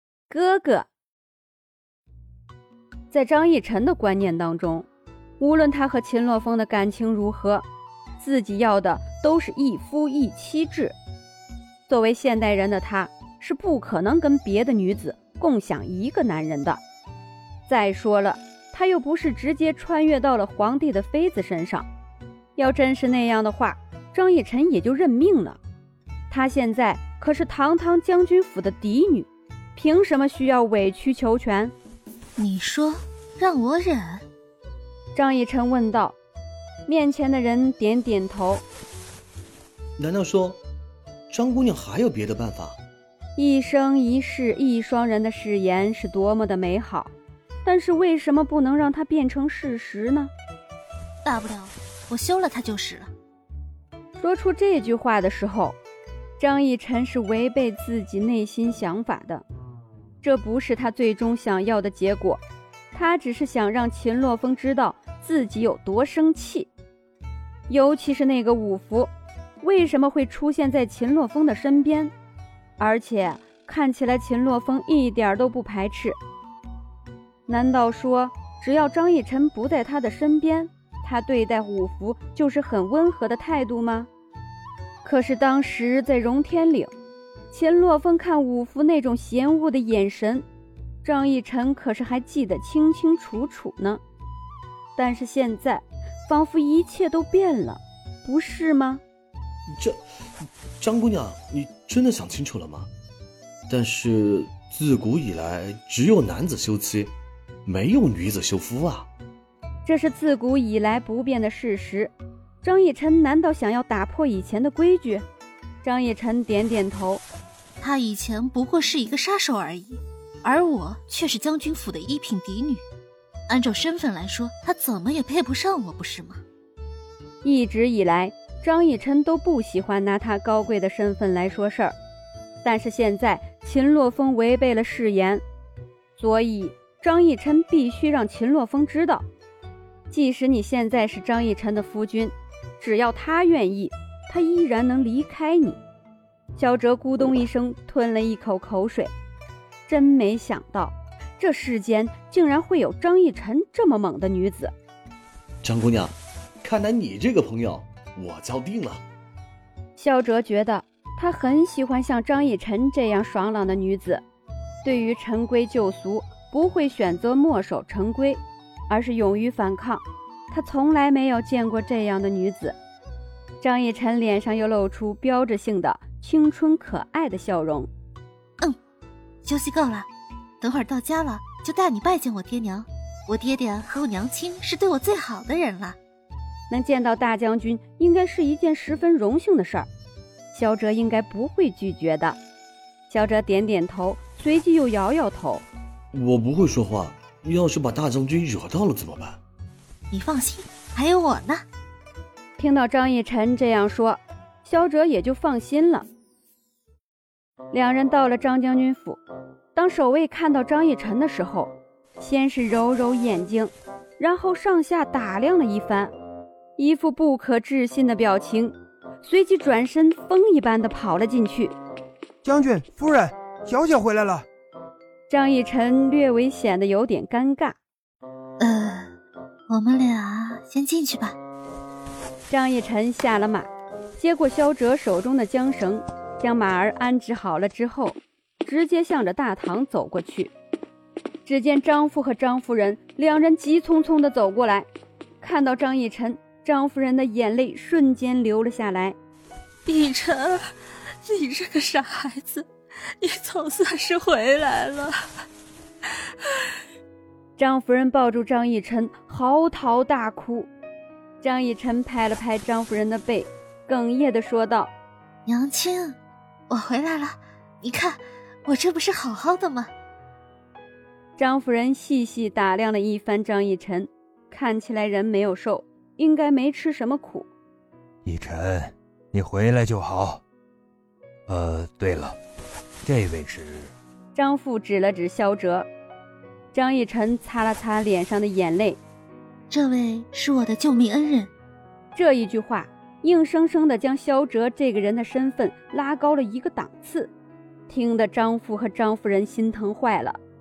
哥哥。在张逸晨的观念当中，无论他和秦洛风的感情如何，自己要的都是一夫一妻制。作为现代人的他，是不可能跟别的女子共享一个男人的。再说了，他又不是直接穿越到了皇帝的妃子身上。要真是那样的话，张逸晨也就认命了。他现在。可是堂堂将军府的嫡女，凭什么需要委曲求全？你说让我忍？张逸晨问道。面前的人点点头。难道说，张姑娘还有别的办法？一生一世一双人的誓言是多么的美好，但是为什么不能让它变成事实呢？大不了我休了他就是了。说出这句话的时候。张逸晨是违背自己内心想法的，这不是他最终想要的结果。他只是想让秦洛风知道自己有多生气，尤其是那个五福为什么会出现在秦洛风的身边，而且看起来秦洛风一点都不排斥。难道说只要张逸晨不在他的身边，他对待五福就是很温和的态度吗？可是当时在荣天岭，钱洛风看五福那种嫌恶的眼神，张逸晨可是还记得清清楚楚呢。但是现在，仿佛一切都变了，不是吗？这，张姑娘，你真的想清楚了吗？但是自古以来，只有男子休妻，没有女子休夫啊。这是自古以来不变的事实。张逸晨难道想要打破以前的规矩？张逸晨点点头。他以前不过是一个杀手而已，而我却是将军府的一品嫡女。按照身份来说，他怎么也配不上我，不是吗？一直以来，张逸晨都不喜欢拿他高贵的身份来说事儿。但是现在，秦洛风违背了誓言，所以张逸晨必须让秦洛风知道，即使你现在是张逸晨的夫君。只要他愿意，他依然能离开你。小哲咕咚一声吞了一口口水，真没想到，这世间竟然会有张逸晨这么猛的女子。张姑娘，看来你这个朋友我交定了。肖哲觉得他很喜欢像张逸晨这样爽朗的女子，对于陈规旧俗不会选择墨守成规，而是勇于反抗。他从来没有见过这样的女子，张逸晨脸上又露出标志性的青春可爱的笑容。嗯，休息够了，等会儿到家了就带你拜见我爹娘。我爹爹和我娘亲是对我最好的人了。能见到大将军，应该是一件十分荣幸的事儿，萧哲应该不会拒绝的。萧哲点点头，随即又摇摇头。我不会说话，要是把大将军惹到了怎么办？你放心，还有我呢。听到张逸晨这样说，萧哲也就放心了。两人到了张将军府，当守卫看到张逸晨的时候，先是揉揉眼睛，然后上下打量了一番，一副不可置信的表情，随即转身风一般的跑了进去。将军夫人，小姐回来了。张逸晨略微显得有点尴尬。呃。我们俩先进去吧。张逸晨下了马，接过萧哲手中的缰绳，将马儿安置好了之后，直接向着大堂走过去。只见张父和张夫人两人急匆匆地走过来，看到张逸晨，张夫人的眼泪瞬间流了下来。逸晨，你这个傻孩子，你总算是回来了。张夫人抱住张逸晨，嚎啕大哭。张逸晨拍了拍张夫人的背，哽咽的说道：“娘亲，我回来了，你看我这不是好好的吗？”张夫人细细打量了一番张逸晨，看起来人没有瘦，应该没吃什么苦。逸晨，你回来就好。呃，对了，这位是……张父指了指萧哲。张逸晨擦了擦脸上的眼泪，这位是我的救命恩人。这一句话硬生生的将萧哲这个人的身份拉高了一个档次。听得张父和张夫人心疼坏了。